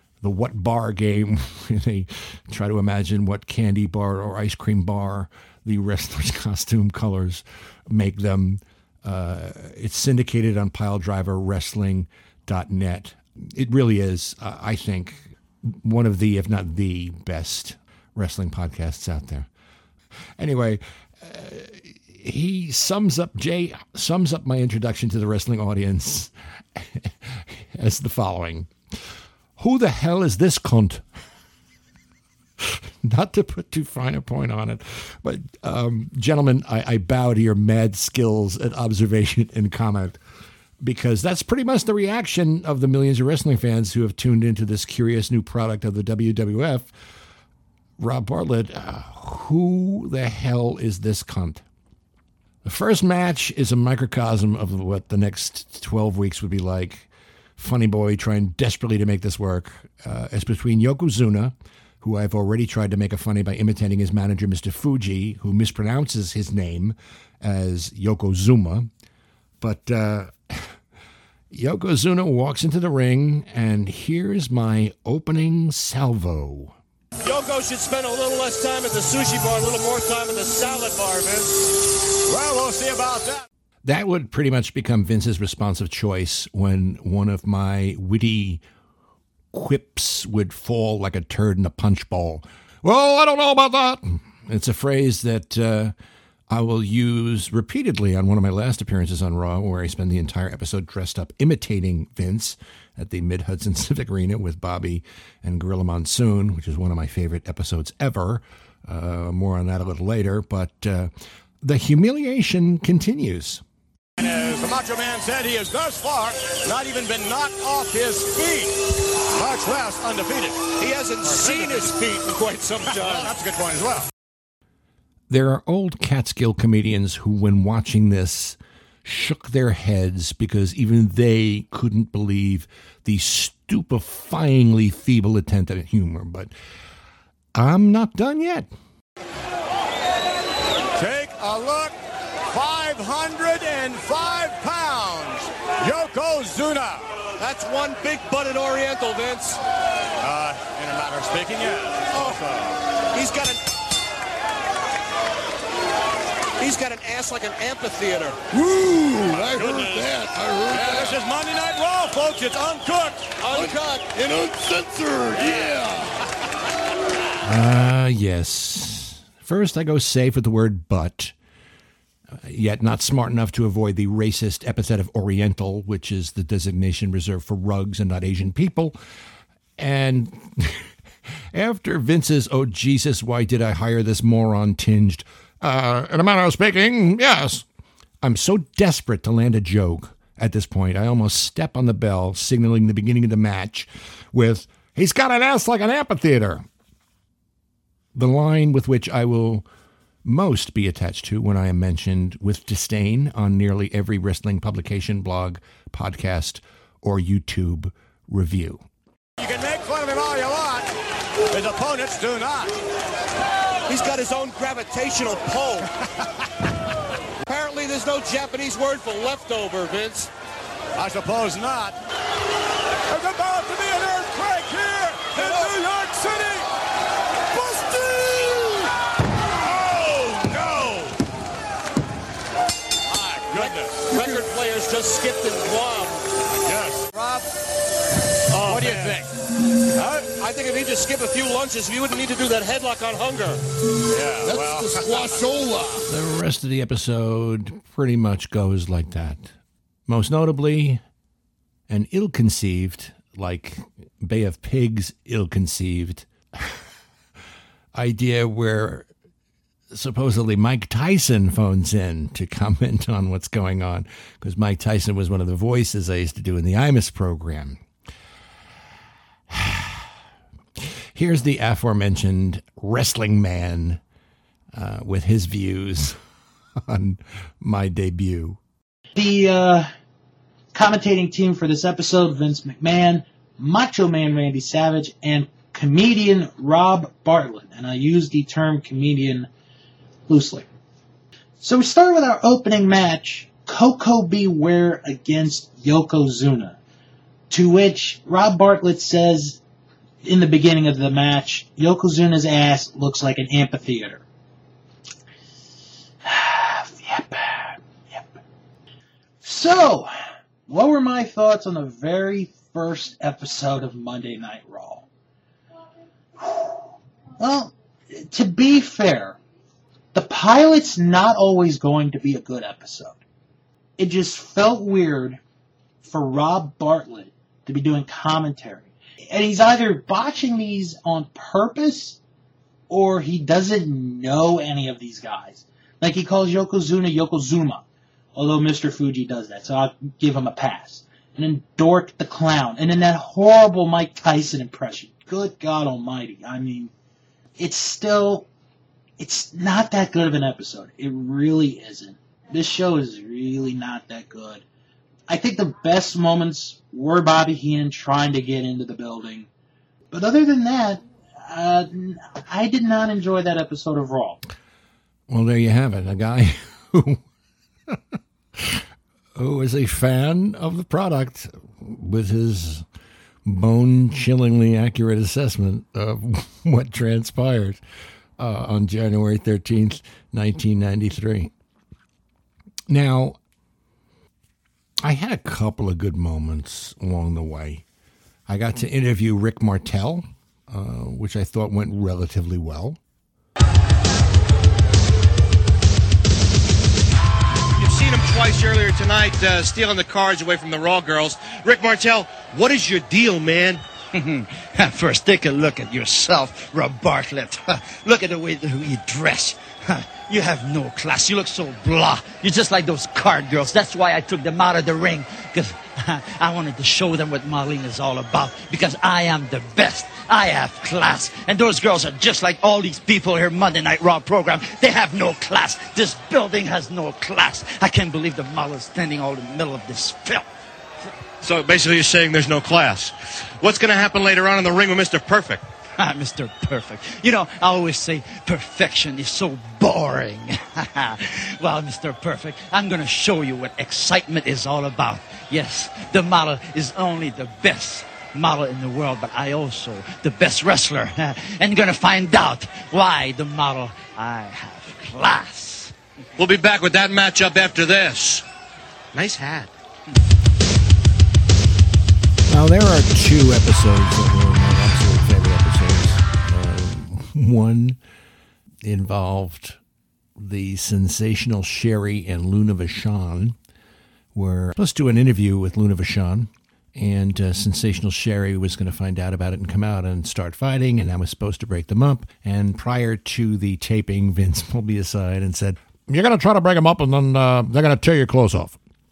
the what bar game. they try to imagine what candy bar or ice cream bar the wrestler's costume colors make them. Uh, it's syndicated on piledriverwrestling.net. It really is, uh, I think, one of the, if not the best wrestling podcasts out there. Anyway, uh, he sums up, Jay sums up my introduction to the wrestling audience as the following Who the hell is this cunt? Not to put too fine a point on it, but um, gentlemen, I, I bow to your mad skills at observation and comment because that's pretty much the reaction of the millions of wrestling fans who have tuned into this curious new product of the WWF. Rob Bartlett, uh, who the hell is this cunt? The first match is a microcosm of what the next 12 weeks would be like. Funny Boy trying desperately to make this work. Uh, it's between Yokozuna, who I've already tried to make a funny by imitating his manager, Mr. Fuji, who mispronounces his name as Yokozuma. But uh, Yokozuna walks into the ring, and here's my opening salvo. Yoko should spend a little less time at the sushi bar, a little more time at the salad bar, Vince. Well, we'll see about that. That would pretty much become Vince's response of choice when one of my witty quips would fall like a turd in a punch bowl. Well, I don't know about that. It's a phrase that uh, I will use repeatedly on one of my last appearances on Raw, where I spend the entire episode dressed up imitating Vince at the Mid Hudson Civic Arena with Bobby and Gorilla Monsoon, which is one of my favorite episodes ever. Uh, more on that a little later, but uh, the humiliation continues. And as the Macho Man said, he has thus far not even been knocked off his feet, much less undefeated. He hasn't seen his feet in quite some time. That's a good point as well. There are old Catskill comedians who, when watching this, shook their heads because even they couldn't believe the stupefyingly feeble attempt at humor. But I'm not done yet. Take a look. 505 pounds. Yokozuna. That's one big butted Oriental, Vince. Uh, in a matter of speaking, yeah. Also, He's got an. He's got an ass like an amphitheater. Woo! I heard that. I heard yeah, this is Monday Night Raw, folks. It's uncooked. Uncut. And uncensored, yeah. Ah, yes. First, I go safe with the word but, uh, yet not smart enough to avoid the racist epithet of Oriental, which is the designation reserved for rugs and not Asian people. And after Vince's, oh Jesus, why did I hire this moron tinged, uh, in a manner of speaking, yes. I'm so desperate to land a joke at this point, I almost step on the bell, signaling the beginning of the match with, he's got an ass like an amphitheater the line with which I will most be attached to when I am mentioned with disdain on nearly every wrestling publication, blog, podcast, or YouTube review. You can make fun of him all you want. His opponents do not. He's got his own gravitational pull. Apparently, there's no Japanese word for leftover, Vince. I suppose not. There's about to be an earthquake here in New York City. Busted! Oh, no! My goodness. Record players just skipped and Guam. Yes. Rob, oh, what do you think? I think if he just skip a few lunches, we wouldn't need to do that headlock on hunger. Yeah, well, That's the squashola. The rest of the episode pretty much goes like that. Most notably, an ill conceived, like Bay of Pigs ill conceived idea where supposedly Mike Tyson phones in to comment on what's going on because Mike Tyson was one of the voices I used to do in the IMUS program. Here's the aforementioned wrestling man uh, with his views on my debut. The uh, commentating team for this episode Vince McMahon, Macho Man Randy Savage, and comedian Rob Bartlett. And I use the term comedian loosely. So we start with our opening match Koko B. Ware against Yokozuna. To which Rob Bartlett says in the beginning of the match, Yokozuna's ass looks like an amphitheater. yep. Yep. So, what were my thoughts on the very first episode of Monday Night Raw? Well, to be fair, the pilot's not always going to be a good episode. It just felt weird for Rob Bartlett to be doing commentary. And he's either botching these on purpose or he doesn't know any of these guys. Like he calls Yokozuna Yokozuma, although Mr. Fuji does that, so I'll give him a pass. And then Doink the Clown, and then that horrible Mike Tyson impression. Good God Almighty. I mean, it's still, it's not that good of an episode. It really isn't. This show is really not that good. I think the best moments were Bobby Heenan trying to get into the building. But other than that, uh, I did not enjoy that episode of Raw. Well, there you have it. A guy who who is a fan of the product with his bone chillingly accurate assessment of what transpired uh, on January 13th, 1993. Now, I had a couple of good moments along the way. I got to interview Rick Martel, uh, which I thought went relatively well. You've seen him twice earlier tonight, uh, stealing the cards away from the Raw girls. Rick Martel, what is your deal, man? First, take a look at yourself, Rob Bartlett. look at the way that you dress. You have no class. You look so blah. You're just like those card girls. That's why I took them out of the ring. Because I wanted to show them what modeling is all about. Because I am the best. I have class. And those girls are just like all these people here Monday Night Raw program. They have no class. This building has no class. I can't believe the model is standing all in the middle of this filth. So basically, you're saying there's no class. What's going to happen later on in the ring with Mr. Perfect? Ah, Mr. Perfect. You know, I always say perfection is so boring. well, Mr. Perfect, I'm going to show you what excitement is all about. Yes, the model is only the best model in the world, but I also the best wrestler. and going to find out why the model I have class. We'll be back with that matchup after this. Nice hat. Now, there are two episodes that were one involved the sensational Sherry and Luna Vachon. We're supposed to do an interview with Luna Vachon, and uh, sensational Sherry was going to find out about it and come out and start fighting, and I was supposed to break them up. And prior to the taping, Vince pulled me aside and said, You're going to try to break them up, and then uh, they're going to tear your clothes off.